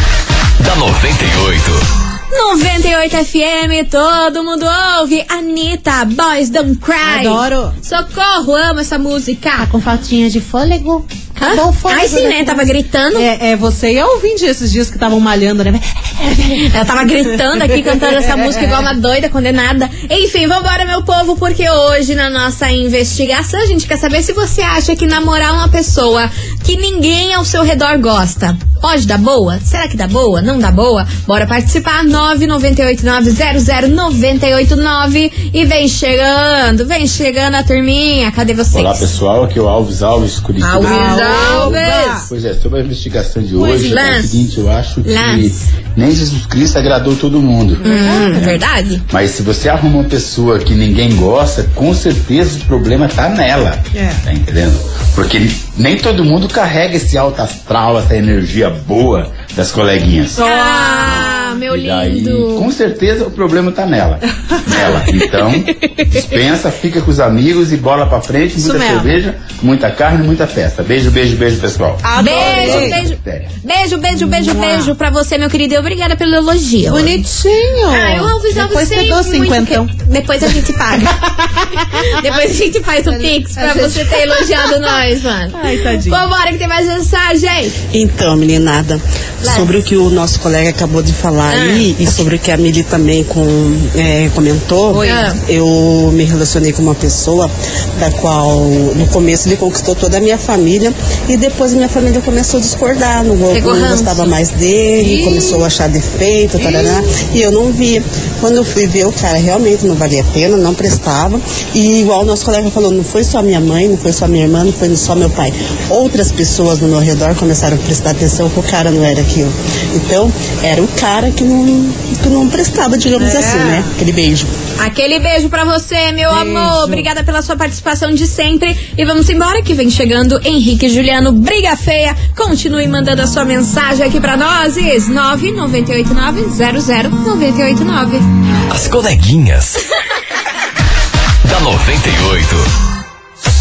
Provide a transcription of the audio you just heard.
da 98. 98 FM, todo mundo ouve. Anitta, Boys Don't Cry. Adoro. Tá Socorro, amo essa música. Com faltinha de fôlego. Acabou o fôlego, Ai, sim, né? né? Tava gritando. É, é, você ia ouvindo esses dias que estavam malhando, né? Ela tava gritando aqui, cantando essa música igual uma doida, condenada. Enfim, vambora, meu povo, porque hoje na nossa investigação a gente quer saber se você acha que namorar uma pessoa que ninguém ao seu redor gosta pode dar boa? Será que dá boa? Não dá boa? Bora participar, 998900989 e vem chegando, vem chegando a turminha, cadê vocês? Olá pessoal, aqui é o Alves Alves Curitiba. Alves Alves. Alves! Pois é, sobre a investigação de Pois, hoje, é o Lance. seguinte, eu acho que Lance. nem Jesus Cristo agradou todo mundo. Hum, verdade? Mas se você arruma uma pessoa que ninguém gosta, com certeza o problema tá nela. É. Tá entendendo? Porque nem todo mundo carrega esse alto astral, essa energia boa das coleguinhas. Ah, meu E aí, lindo! com certeza o problema tá nela. nela. Então, dispensa, fica com os amigos e bola pra frente, Isso muita mesmo. cerveja, muita carne, muita festa. Beijo, beijo, beijo, pessoal. Beijo, Adorei. beijo. Beijo, beijo, beijo, beijo pra você, meu querido. E obrigada pelo elogio. Bonitinho. Ah, eu Alves Alves Depois sempre eu dou muito cinquentão. que- Depois a gente paga. Depois a gente faz o Pix pra você ter elogiado nós, mano. Ai, tadinho. Vambora que tem mais mensagem. Então, meninada, Lance. sobre o que o nosso colega acabou de falar Ah. aí e sobre o que a Mili também com- é, comentou, Oi. Ah. eu me relacionei com uma pessoa da qual no começo ele conquistou toda a minha família e depois a minha família começou a discordar, não, go- Pegou não ranço. gostava mais dele, começou a achar defeito, tarará, e eu não via. Quando eu fui ver, o cara realmente não valia a pena, não prestava. E igual o nosso colega falou, não foi só minha mãe, não foi só minha irmã, não foi só meu pai. Outras pessoas no meu redor começaram a prestar atenção que o cara não era aquilo. Então, era o cara que não, que não prestava, digamos assim, né? Aquele beijo. Aquele beijo pra você, meu amor. Obrigada pela sua participação de sempre. E vamos embora que vem chegando Henrique e Juliano Briga Feia. Continue mandando a sua mensagem aqui pra nós. 998900989. As coleguinhas. da 98.